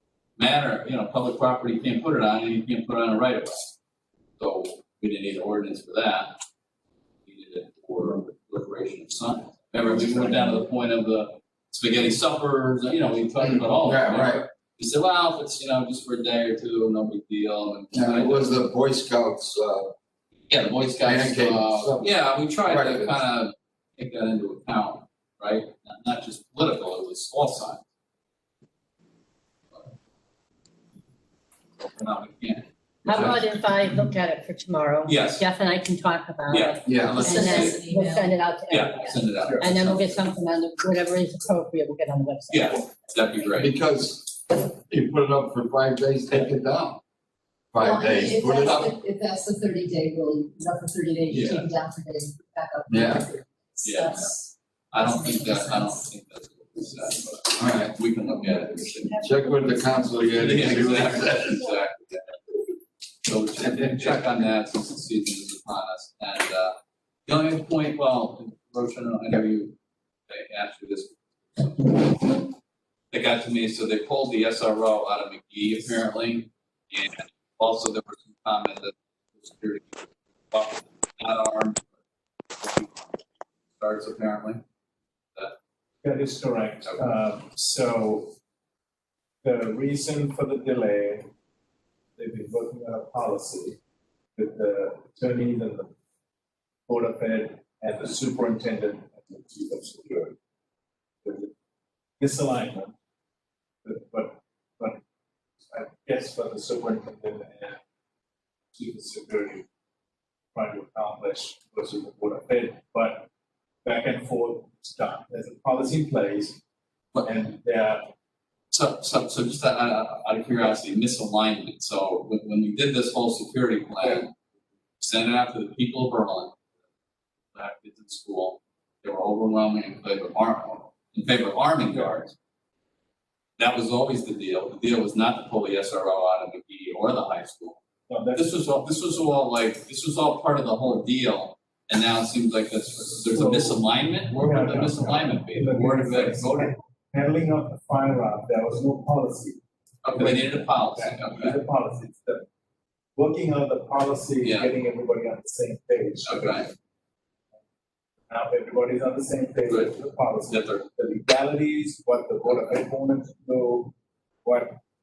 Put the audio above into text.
matter, you know, public property, you can't put it on, and you can't put it on a right of way. So we didn't need an ordinance for that. We did it for liberation of signs. Remember, we went down to the point of the spaghetti suppers, you know, we talked about all of that. yeah, right. We said, well, if it's, you know, just for a day or two, no big deal, and. Yeah, it was the Boy Scouts, uh, Yeah, the Boy Scouts, Pancake uh, supper. yeah, we tried to Breakfast. kind of take that into account, right? Not- Not just political, it was all sides. But now we can't. How about if I look at it for tomorrow? Yes. Jeff and I can talk about it. Yeah. yeah. And Let's then just- send us an we'll email. send it out to Yeah, everyone. send it out. And then we'll get something on the, whatever is appropriate, we'll get on the website. Yeah, that'd be great. Because you put it up for five days, take it down. Well, Five if- days, if put it that's up. the- If that's the thirty day rule, it's up for thirty days, you take it down for days, put it back up. Yeah. Yeah. That's- I don't think that, I don't think that's what we said, but All right, we can look at it. We can- check with the council again. Yeah, exactly, exactly. So we should check on that since the season is upon us. And, uh, the only other point, well, Roshan, I know you, they asked you this. They got to me, so they pulled the SRO out of McGee apparently, and also there were some comments that the security officer was not armed. Starts apparently. That is correct. Um, So the reason for the delay, they've been working on a policy with the attorneys and the board of ed and the superintendent and the chief of security. There's a Misalignment, but- but, but I guess for the superintendent and chief of security trying to accomplish versus the board of ed, but back and forth stuff. There's a policy in place But- and they are So, so, so just out, out- out of curiosity, misalignment, so when, when we did this whole security plan, sent it out to the people of Berlin, that kids in school, they were overwhelming in favor of arm, in favor of arming guards. That was always the deal, the deal was not to pull the SRO out of McGee or the high school. no, that's This was all, this was all like, this was all part of the whole deal, and now it seems like there's, there's a So- misalignment, where would the No, no, no. misalignment be? The Board of Ed voted, handling of the firearm, there was no policy. okay, they needed a policy, That okay. is the policy, it's the working on the policy, Yeah. getting everybody on the same page. Okay. Now everybody's on the same page Good. with the policy. that they're The legalities, what the board of ed opponents know, what